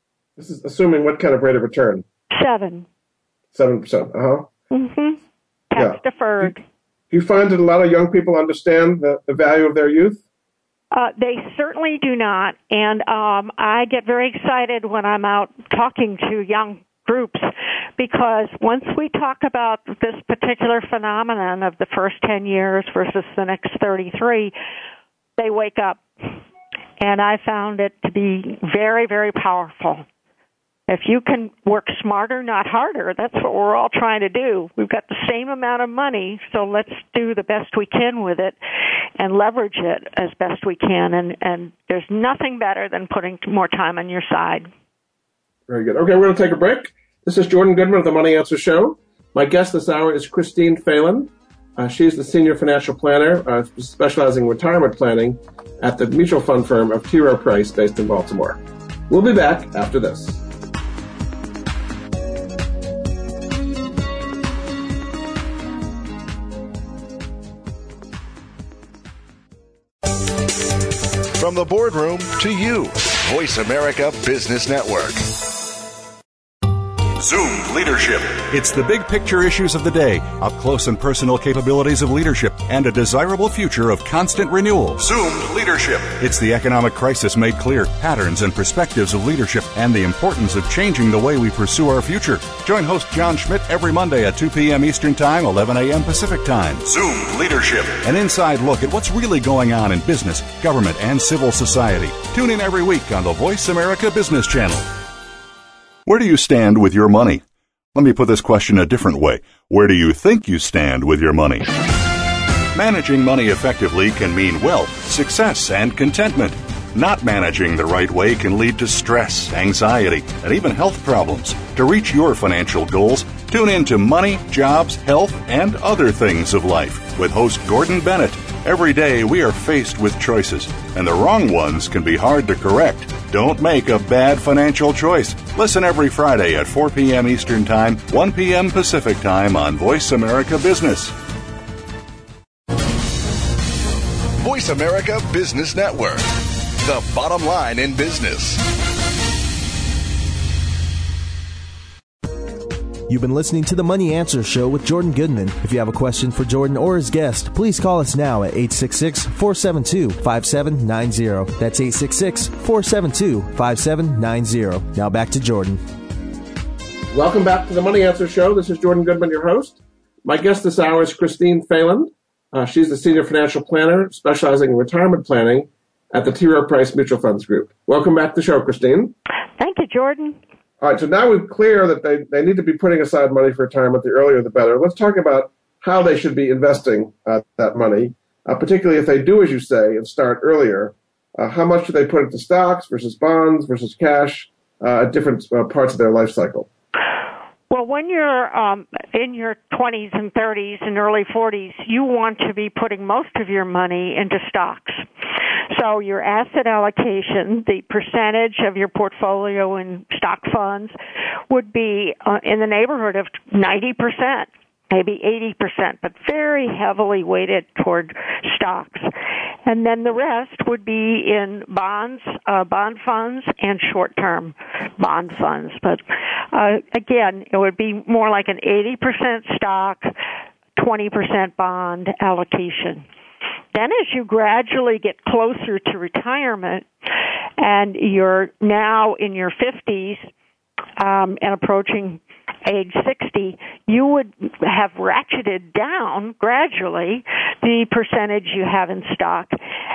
This is assuming what kind of rate of return? Seven. 7%. Uh huh. Mm-hmm. Tax Yeah. deferred. Do you find that a lot of young people understand the, the value of their youth? Uh, they certainly do not, and um, I get very excited when I'm out talking to young groups because once we talk about this particular phenomenon of the first 10 years versus the next 33, they wake up. And I found it to be very, very powerful. If you can work smarter, not harder, that's what we're all trying to do. We've got the same amount of money, so let's do the best we can with it and leverage it as best we can. And, and there's nothing better than putting more time on your side. Very good. Okay, we're going to take a break. This is Jordan Goodman of the Money Answer Show. My guest this hour is Christine Fahlund. Uh, she's the senior financial planner uh, specializing in retirement planning at the mutual fund firm of T. Rowe Price based in Baltimore. We'll be back after this. From the boardroom to you, Voice America Business Network. Zoom Leadership. It's the big picture issues of the day, up close and personal capabilities of leadership, and a desirable future of constant renewal. Zoom Leadership. It's the economic crisis made clear, patterns and perspectives of leadership, and the importance of changing the way we pursue our future. Join host John Schmidt every Monday at 2 p.m. Eastern Time, 11 a.m. Pacific Time. Zoom Leadership. An inside look at what's really going on in business, government, and civil society. Tune in every week on the Voice America Business Channel. Where do you stand with your money? Let me put this question a different way. Where do you think you stand with your money? Managing money effectively can mean wealth, success, and contentment. Not managing the right way can lead to stress, anxiety, and even health problems. To reach your financial goals, tune in to Money, Jobs, Health, and Other Things of Life with host Gordon Bennett. Every day we are faced with choices, and the wrong ones can be hard to correct. Don't make a bad financial choice. Listen every Friday at 4 p.m. Eastern Time, 1 p.m. Pacific Time on Voice America Business. Voice America Business Network. The bottom line in business. You've been listening to the Money Answer Show with Jordan Goodman. If you have a question for Jordan or his guest, please call us now at 866 472 5790. That's 866 472 5790. Now back to Jordan. Welcome back to the Money Answer Show. This is Jordan Goodman, your host. My guest this hour is Christine Fahlund. Uh, she's the senior financial planner specializing in retirement planning at the T. Rowe Price Mutual Funds Group. Welcome back to the show, Christine. Thank you, Jordan. All right, so now we're clear that they, they need to be putting aside money for retirement. The earlier, the better. Let's talk about how they should be investing uh, that money, uh, particularly if they do, as you say, and start earlier. Uh, how much do they put into stocks versus bonds versus cash uh, at different uh, parts of their life cycle? Well, when you're um, in your 20s and 30s and early 40s, you want to be putting most of your money into stocks. So your asset allocation, the percentage of your portfolio in stock funds would be uh, in the neighborhood of 90% maybe 80%, but very heavily weighted toward stocks. And then the rest would be in bonds, uh, bond funds, and short-term bond funds. But uh, again, it would be more like an 80% stock, 20% bond allocation. Then as you gradually get closer to retirement and you're now in your 50s um, and approaching age 60, you would have ratcheted down gradually the percentage you have in stock.